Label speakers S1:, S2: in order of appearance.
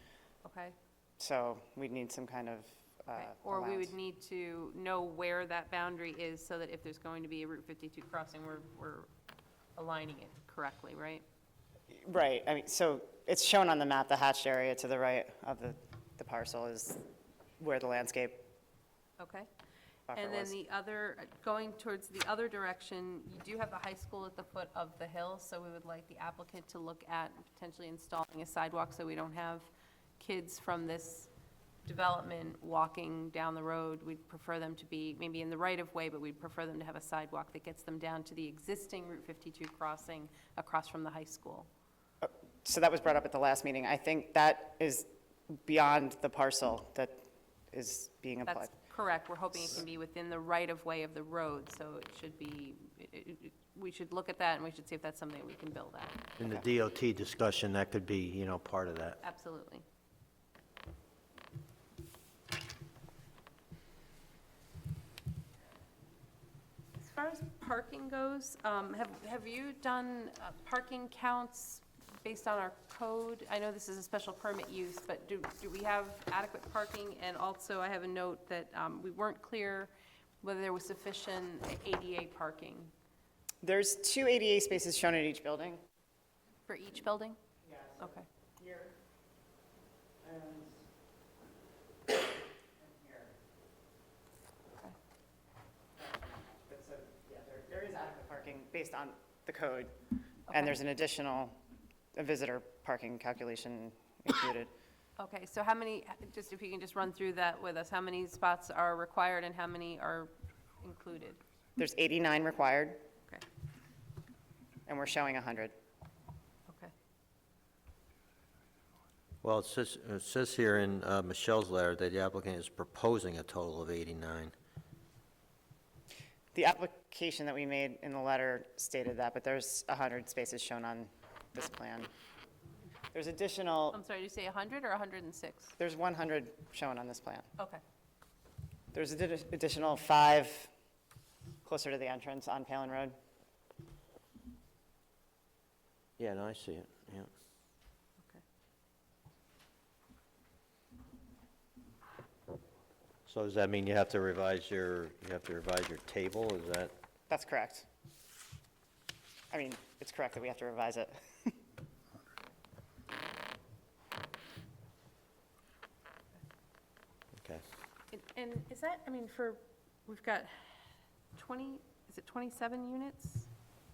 S1: Okay.
S2: so we'd need some kind of
S1: Okay.
S2: uh, allowance.
S1: Or we would need to know where that boundary is so that if there's going to be a Route 52 crossing, we're, we're aligning it correctly, right?
S2: Right, I mean, so it's shown on the map, the hatched area to the right of the, the parcel is where the landscape
S1: Okay?
S2: buffer
S1: And then
S2: was.
S1: the other, going towards the other direction, you do have the high school at the foot of the hill, so we would like the applicant to look at potentially installing a sidewalk so we don't have kids from this development walking down the road. We'd prefer them to be maybe in the right-of-way, but we'd prefer them to have a sidewalk that gets them down to the existing Route 52 crossing across from the high school.
S2: So that was brought up at the last meeting. I think that is beyond the parcel that is being applied.
S1: That's correct. We're hoping it can be within the right-of-way of the road, so it should be, it- it- it- we should look at that and we should see if that's something we can build at.
S3: In the DOT discussion, that could be, you know, part of that.
S1: Absolutely. As far as parking goes, um, have, have you done uh, parking counts based on our code? I know this is a special permit use, but do, do we have adequate parking? And also, I have a note that um, we weren't clear whether there was sufficient ADA parking
S2: There's two ADA spaces shown in each building.
S1: for each building? Yes. Okay.
S2: But so, yeah, there- there is adequate parking based on the code, and there's an additional uh, visitor parking calculation included.
S1: Okay, so how many, just if you can just run through that with us, how many spots are required and how many are included?
S2: There's 89 required,
S1: Okay,
S2: and we're showing 100.
S1: okay.
S3: Well, it says, it says here in uh, Michelle's letter that the applicant is proposing a total of 89.
S2: The application that we made in the letter stated that, but there's 100 spaces shown on this plan. There's additional,
S1: I'm sorry, did you say 100 or 106?
S2: there's 100 shown on this plan.
S1: Okay,
S2: There's an additional five closer to the entrance on Palin Road.
S3: Yeah, no, I see it, yeah.
S1: okay.
S3: So does that mean you have to revise your, you have to revise your table, is that?
S2: That's correct. I mean, it's correct that we have to revise it.
S3: Okay.
S1: And- And is that, I mean, for, we've got 20, is it 27 units?